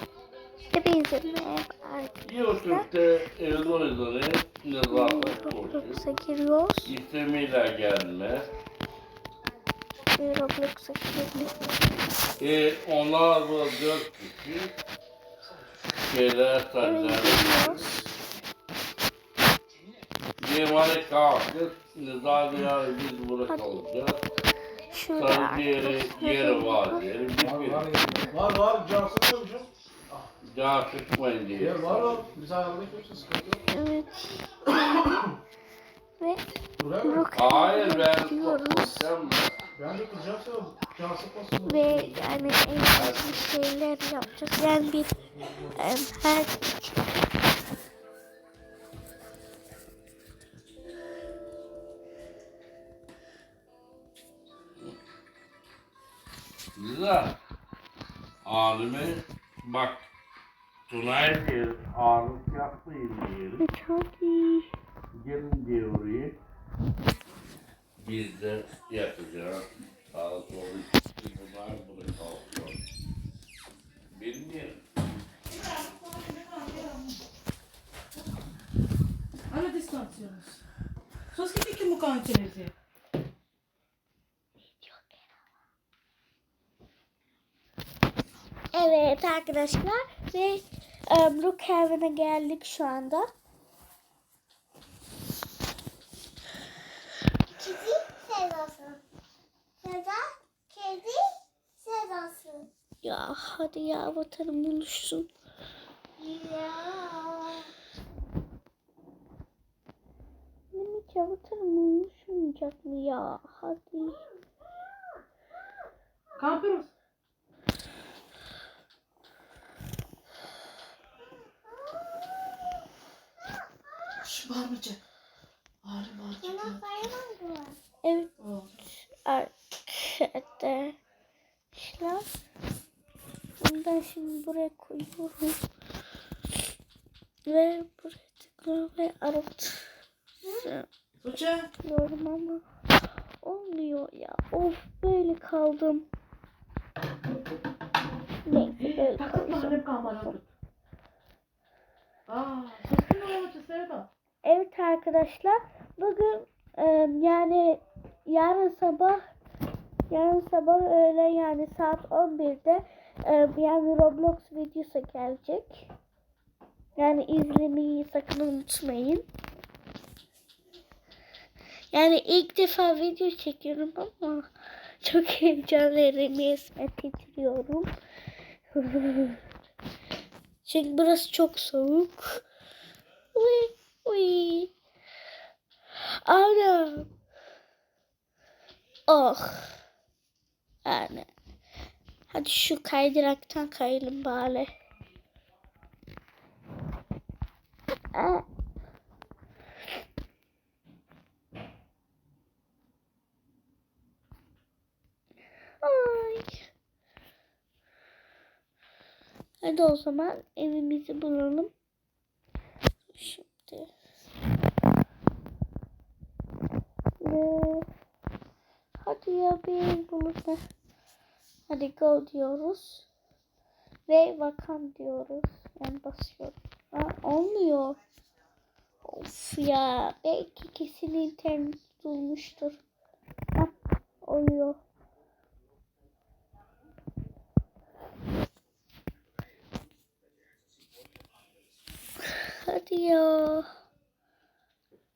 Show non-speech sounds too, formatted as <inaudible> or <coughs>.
Arkadaşlar. YouTube'da Eloiza'nı Nezahat Koçu. Roblox'a giriyoruz. İstemiyle gelme. Roblox'a girdik. E, onlar bu dört kişi şeyler Evet saçlar. giriyoruz. Diyemarı kalktık. Nezahat ya Şurada Sarı yeri, arkadaşlar. yeri var. Yeri Var bir var var var cansız çocuğum. Can sıkmayın diye. Ya var var. Biz ayarladık yoksa sıkıntı yok. Evet. <coughs> Ve Buraya mı? Hayır ben sen Ben de kıracağım sana can sıkmasın. Ve yani en önemli şeyler yapacağız. Yani bir em, her Güzel. Alime bak Tunay diyor ağırlık yapmayın diyelim. çok iyi. Gelin diye oraya. Biz de yapacağız. Sağ sol bunlar burada kalkıyor. Bilmiyorum. Alle distanzieren. Sonst gibt es keine Kankerezi. Evet arkadaşlar ve um, Brookhaven'a geldik şu anda. Kedi sevdası. Ya da kedi sevdası. Ya hadi ya avatarım buluşsun. Ya. Benim hiç avatarım buluşmayacak mı ya? Hadi. Kamperos. Şş bağırmaca. Bağır bağır. Bana sayamam mı? Evet Oh. arkadaşlar. Bunu ben şimdi buraya koyuyorum. Ve buraya tıklıyorum ve aratıyorum Tuğçe. ama olmuyor ya. Of böyle kaldım. Neyse böyle Takıp mahrem kamera tut. Aa, sesli mi olacak Sevda? Evet arkadaşlar bugün e, yani yarın sabah yarın sabah öğle yani saat 11'de e, yani Roblox videosu gelecek. Yani izlemeyi sakın unutmayın. Yani ilk defa video çekiyorum ama çok <laughs> heyecanlı resmen titriyorum. <laughs> Çünkü burası çok soğuk. Uy, uy. Anam. Oh. Yani. Hadi şu kaydıraktan kayalım bari. Ay. Hadi o zaman evimizi bulalım. Şimdi. Ve ya bir ev bulalım. Hadi go diyoruz. Ve bakan diyoruz. Ben basıyorum. Ha, olmuyor. Of ya. Belki kesin internet bulmuştur. Ha, oluyor. Hadi ya.